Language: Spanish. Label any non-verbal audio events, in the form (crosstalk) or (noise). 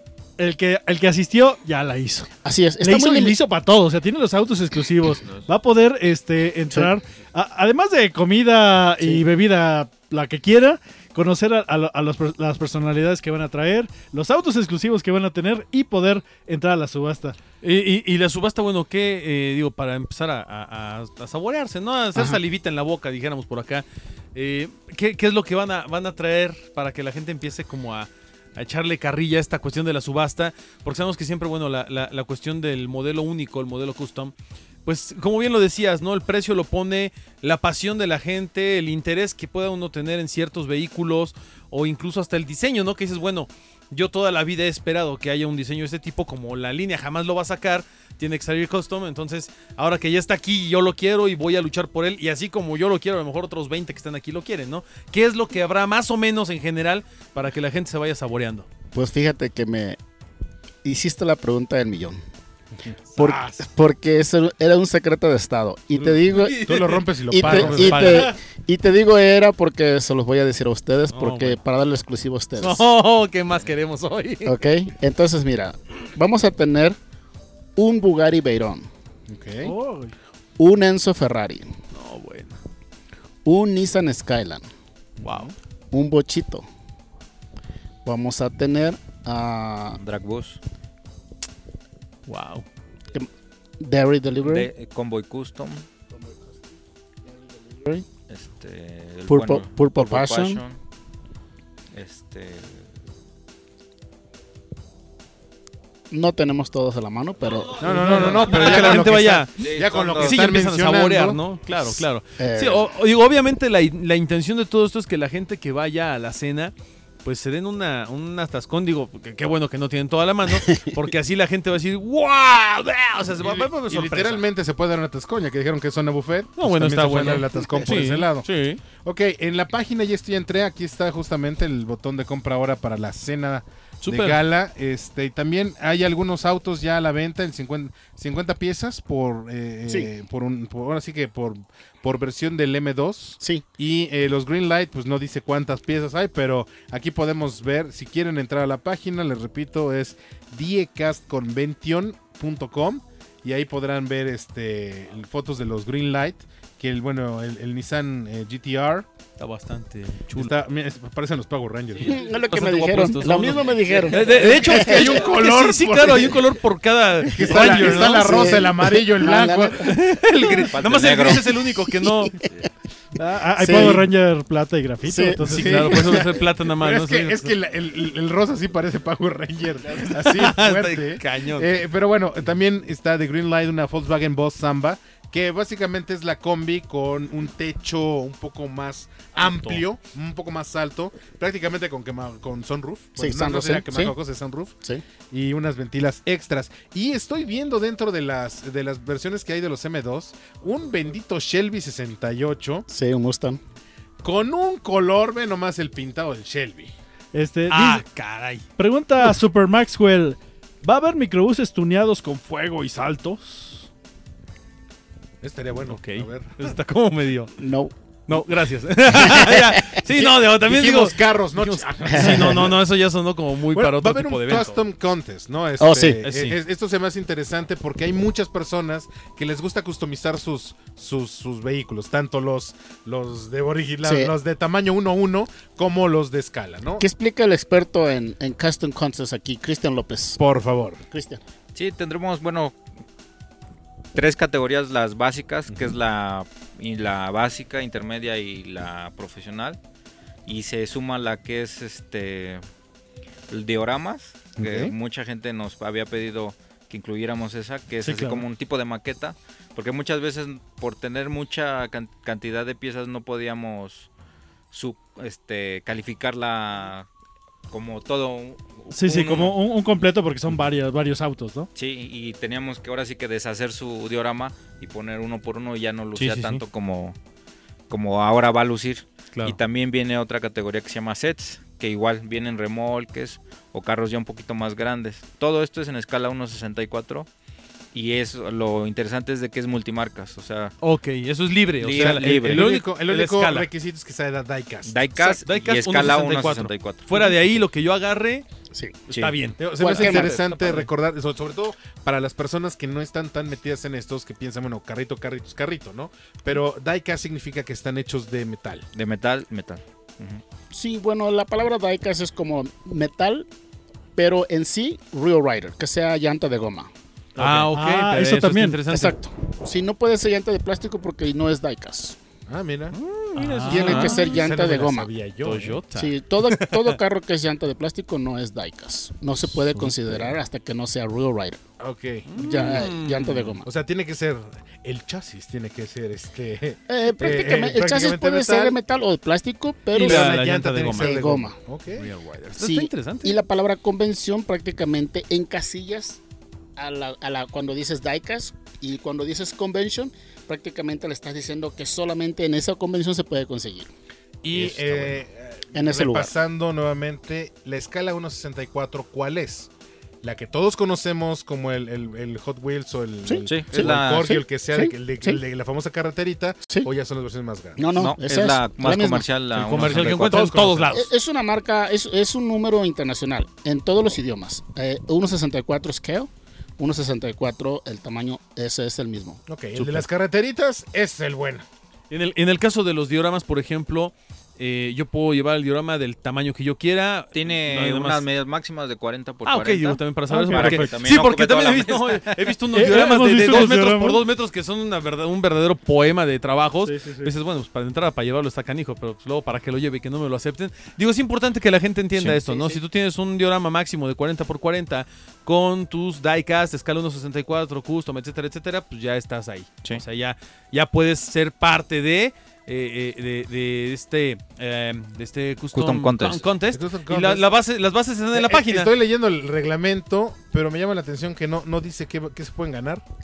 El que, el que asistió ya la hizo. Así es, Le está hizo muy le hizo para todo. O sea, tiene los autos exclusivos. Va a poder este, entrar, a- además de comida y Sí. bebida, la que quiera, conocer a, a los las personalidades que van a traer, los autos exclusivos que van a tener y poder entrar a la subasta. Y, y- y la subasta, bueno, ¿qué? Eh, digo, para empezar a, a- a- a saborearse, ¿no? A hacer Ajá. salivita en la boca, dijéramos por acá. Eh, ¿qué, qué es lo que van a, van a traer para que la gente empiece como a, a echarle carrilla a esta cuestión de la subasta? Porque sabemos que siempre, bueno, la, la- la cuestión del modelo único, el modelo custom, pues como bien lo decías, ¿no? El precio lo pone la pasión de la gente, el interés que pueda uno tener en ciertos vehículos o incluso hasta el diseño, ¿no? Que dices, bueno, yo toda la vida he esperado que haya un diseño de este tipo, como la línea jamás lo va a sacar, tiene que salir custom, entonces ahora que ya está aquí yo lo quiero y voy a luchar por él y así como yo lo quiero, a lo mejor otros 20 que están aquí lo quieren, ¿no? ¿Qué es lo que habrá más o menos en general para que la gente se vaya saboreando? Pues fíjate que me hiciste la pregunta del millón. Por- porque eso era un secreto de Estado. Y te digo, Tú lo rompes y lo y pagas. te, y, paga. te, y te digo era porque se los voy a decir a ustedes, Oh, porque bueno. para darle exclusivo a ustedes. Oh, ¿qué más queremos hoy? Ok, entonces mira, vamos a tener un Bugatti Veyron, Ok. Oh, un Enzo Ferrari, No, bueno. un Nissan Skyline, Wow. un Bochito. Vamos a tener a Drag Bus, Wow. Dairy Delivery, de eh, Convoy Custom, este, el Purple- Purple Passion. este, No tenemos todos a la mano, pero No, no, no, no, no, pero Para ya que la con lo gente que vaya- ya con lo que. Sí, ya están empiezan a saborear, ¿no? Claro, claro. eh, Sí, o- o digo, obviamente la, la intención de todo esto es que la gente que vaya a la cena pues se den una, un atascón, digo, qué bueno que no tienen toda la mano, (laughs) porque así la gente va a decir, ¡wow! O sea, se va, va a haber Y literalmente se puede dar una tascoña, que dijeron que es zona buffet. No, pues bueno, está bueno. el atascón por Sí, ese lado. Sí. Ok, en la página ya estoy entré, aquí está justamente el botón de compra ahora para la cena Súper. de gala. Este, y también hay algunos autos ya a la venta en 50, 50 piezas por, eh, Sí. eh, por un, por, ahora sí que por, por versión del M2. sí, Y eh, los Green Light, pues no dice cuántas piezas hay, pero aquí podemos ver, si quieren entrar a la página, les repito, es diecastconvention.com y ahí podrán ver este fotos de los Green Light, que el bueno, el, el Nissan eh, GTR Está bastante chulo. está, mira, es- parecen los Power Rangers. es lo que me Bastante dijeron. guapos Lo ¿no? mismo me dijeron. De, de- de hecho, es que hay un color Sí, sí, por- claro, hay un color por cada. (laughs) Que está la, Ranger, está ¿no? la Sí. rosa, el amarillo, el Ah, la blanco. (laughs) El gris. Nada más el negro. gris es el único que no. Ah, ah, hay Sí. Power Ranger plata y grafito. Sí, entonces, Sí, claro, por eso ser (laughs) plata nada más. Pero ¿no? es que, es que la- el, el- el rosa sí parece Power Ranger. Así Está fuerte. cañón. Eh, pero bueno, también está de Green Light una Volkswagen Boss Samba, que básicamente es la combi con un techo un poco más Alto. amplio, un poco más alto, prácticamente con, quema- con sunroof. Sí, no, no sunroof, sería sí, quemacocos, es sunroof. Sí. Y unas ventilas extras. Y estoy viendo dentro de las, de las versiones que hay de los M2, un bendito Shelby 68 Sí, un Mustang. con un color, ve nomás el pintado del Shelby. Este, Ah, dice- caray. pregunta a Super Maxwell: ¿Va a haber microbuses tuneados con fuego y saltos? Estaría bueno. Ok. A ver. Está como medio. No. No, gracias. (laughs) Sí, no, digo, también digo. Carros, ¿no? dijimos- sí, no, no, (laughs) no, eso ya sonó como muy Bueno, para va a otro haber tipo un de evento. custom contest, ¿no? Oh, sí. eh, Eh, sí. es- esto se me hace interesante porque hay muchas personas que les gusta customizar sus, sus, sus vehículos, tanto los, los de original, Sí. los de tamaño 1-1 como los de escala, ¿no? ¿Qué explica el experto en, en Custom Concepts aquí, Cristian López? Por favor. Cristian. Sí, tendremos, bueno, tres categorías, las básicas, que es la, y la básica, intermedia y la profesional. Y se suma la que es este el dioramas, que mucha gente nos había pedido que incluyéramos esa, que es Sí, así claro. como un tipo de maqueta, porque muchas veces por tener mucha can- cantidad de piezas no podíamos su, este, calificarla como todo. Un- Sí, sí, como un, un completo porque son varias, varios autos, ¿no? Sí, y teníamos que ahora sí que deshacer su diorama y poner uno por uno y ya no lucía sí, sí. tanto como como ahora va a lucir. Claro. Y también viene otra categoría que se llama sets, que igual vienen remolques o carros ya un poquito más grandes. Todo esto es en escala 1.64 y es lo interesante es de que es multimarcas, o sea, Ok, eso es libre. O sea, el- libre. El, el único, el único requisito es que sea diecast. diecast, Diecast y escala 1.64. 1.64. Fuera de ahí, lo que yo agarre Sí. Sí. está bien. Se me hace interesante recordar, so- sobre todo para las personas que no están tan metidas en estos, que piensan, bueno, carrito, carrito, es carrito, ¿no? Pero diecast significa que están hechos de metal. De metal, metal. Sí, bueno, la palabra diecast es como metal, pero en sí, real rider, que sea llanta de goma. Ah, ok. Ah, pero eso está también. interesante. Exacto. Si no puede ser llanta de plástico porque no es diecast. Ah, mira. Mira, eso Tiene que ser llanta no de goma. yo, ¿eh? Toyota. Sí, todo, todo carro que es llanta de plástico no es diecast. No se puede considerar hasta que no sea real rider. Ok. Ya, Mm. llanta de goma. O sea, tiene que ser el chasis, tiene que ser este. Eh, prácticamente, eh, el chasis prácticamente puede ser metal. de metal o de plástico, pero Y la- la, la llanta llanta de goma. ser De goma. Ok. Real Rider. Está, Sí, está interesante. Y la palabra convención prácticamente en casillas a la, a la- cuando dices diecast y cuando dices convention, prácticamente le estás diciendo que solamente en esa convención se puede conseguir. Y Está eh, En ese lugar. repasando nuevamente, la escala 1.64, ¿cuál es? La que todos conocemos como el, el- el Hot Wheels o el, Sí, el- Sí, el la, Corgi, sí, el que sea, el de- sí. el de la famosa carreterita, Sí. o ya son las versiones más grandes. No, no, no, esa es la más comercial, la el comercial que 1.64. encuentras en Todos todos lados. Es es una marca, es, es un número internacional en todos los idiomas. Eh, 1.64 scale, 1.64 el tamaño, ese es el mismo. Ok, el de las carreteritas es el bueno. En el, en el caso de los dioramas, por ejemplo, eh, yo puedo llevar el diorama del tamaño que yo quiera. Tiene unas medidas máximas de 40 por Ah, ok, 40. digo, también para saber Ok, eso. para porque- sí, no porque también he visto, he visto (laughs) unos Eh, dioramas de, de visto dos los metros dioramas. por dos metros que son una verdad, un verdadero poema de trabajos. Sí, sí, sí. Dices, bueno, pues para entrar para llevarlo está canijo, pero pues, luego para que lo lleve y que no me lo acepten. Digo, es importante que la gente entienda Sí, esto, sí, ¿no? sí. Si tú tienes un diorama máximo de 40 por 40 con tus diecast, escala 1.64, custom, etcétera, etcétera, pues ya estás ahí. Sí. O sea, ya, ya puedes ser parte de... eh, eh, de, de este eh, de este custom, Custom contest. con- contest. Custom y la, la base, las bases están en la Eh, página Estoy leyendo el reglamento, pero me llama la atención que no, no dice qué, qué se pueden ganar.